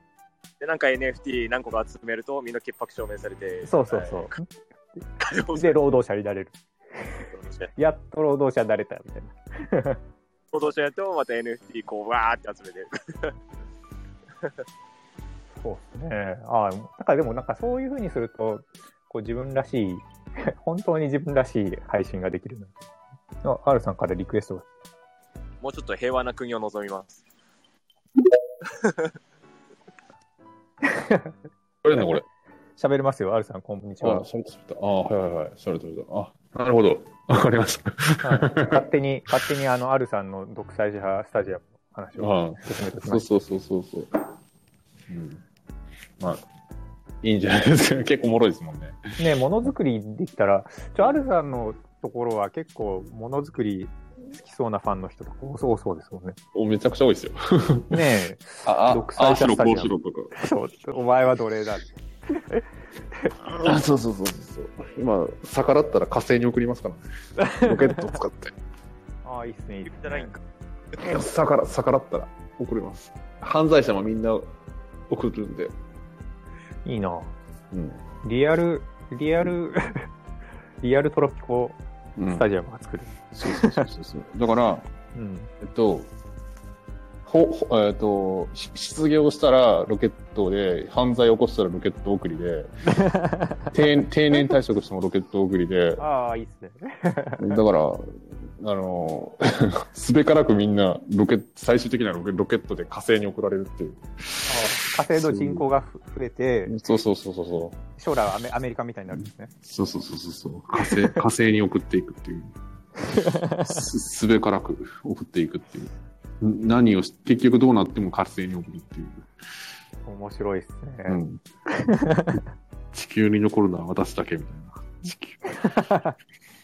で、なんか NFT 何個か集めると身の潔白証明されて。。そうそうそうう。解放さで、れる労働者になれる。やっと労働者になれたみたいな。労働者やと、また NFT こう、わーって集めて。そうですね。ああ、なんかでもなんかそういうふうにすると、こう自分らしい、 本当に自分らしい配信ができるの。あ、R さんからリクエストが。もうちょっと平和な国を望みます。これね、これ。喋れますよ、R さん、こんにちあは、。それ取った。あはいはいはい。それ取れた。あ、なるほど。わかりました。はい 勝手に、勝手にあの、R さんの独裁者派スタジアムの話をあ進めておきそまうす。そうそうそうそう。うん。まあ、いいんじゃないですか。 結構おもろいですもんね。ね、ものづくりできたら、ちょ、R さんのところは結構、ものづくり好きそうなファンの人とか多そうですもんね。おめちゃくちゃ多いですよ。ねあ、あ独裁者スタジアムああしろこうしろとか。え、そう、お前は奴隷だ。あ、そうそうそうそう。今、逆らったら火星に送りますからね。ロケットを使って。ああ、いいっすね、いいっすねじゃないんか。逆ら逆らったら送ります。犯罪者もみんな送るんで。いいな。うん。リアル、リアル、 リアルトロピコうんスタジアムが作る。そうそうそうそうそう。 だから、うん。えっと、ほほえっと、し失業したらロケットで、犯罪起こしたらロケット送り で、定定年退職してもロケット送りで、だかああ、いいっすね。ら、あの、 すべからくみんなロケ、最終的にはロケロケットで火星に送られるっていう。火星の人口がふ増えて、そうそうそうそうそう。将来はアメアメリカみたいになるんですね。そうそうそうそうそう火星火星に送っていくっていう すすべからく送っていくっていうん何をし結局どうなっても火星に送るっていう、面白いっすね。うん、地球に残るのは私だけみたいな地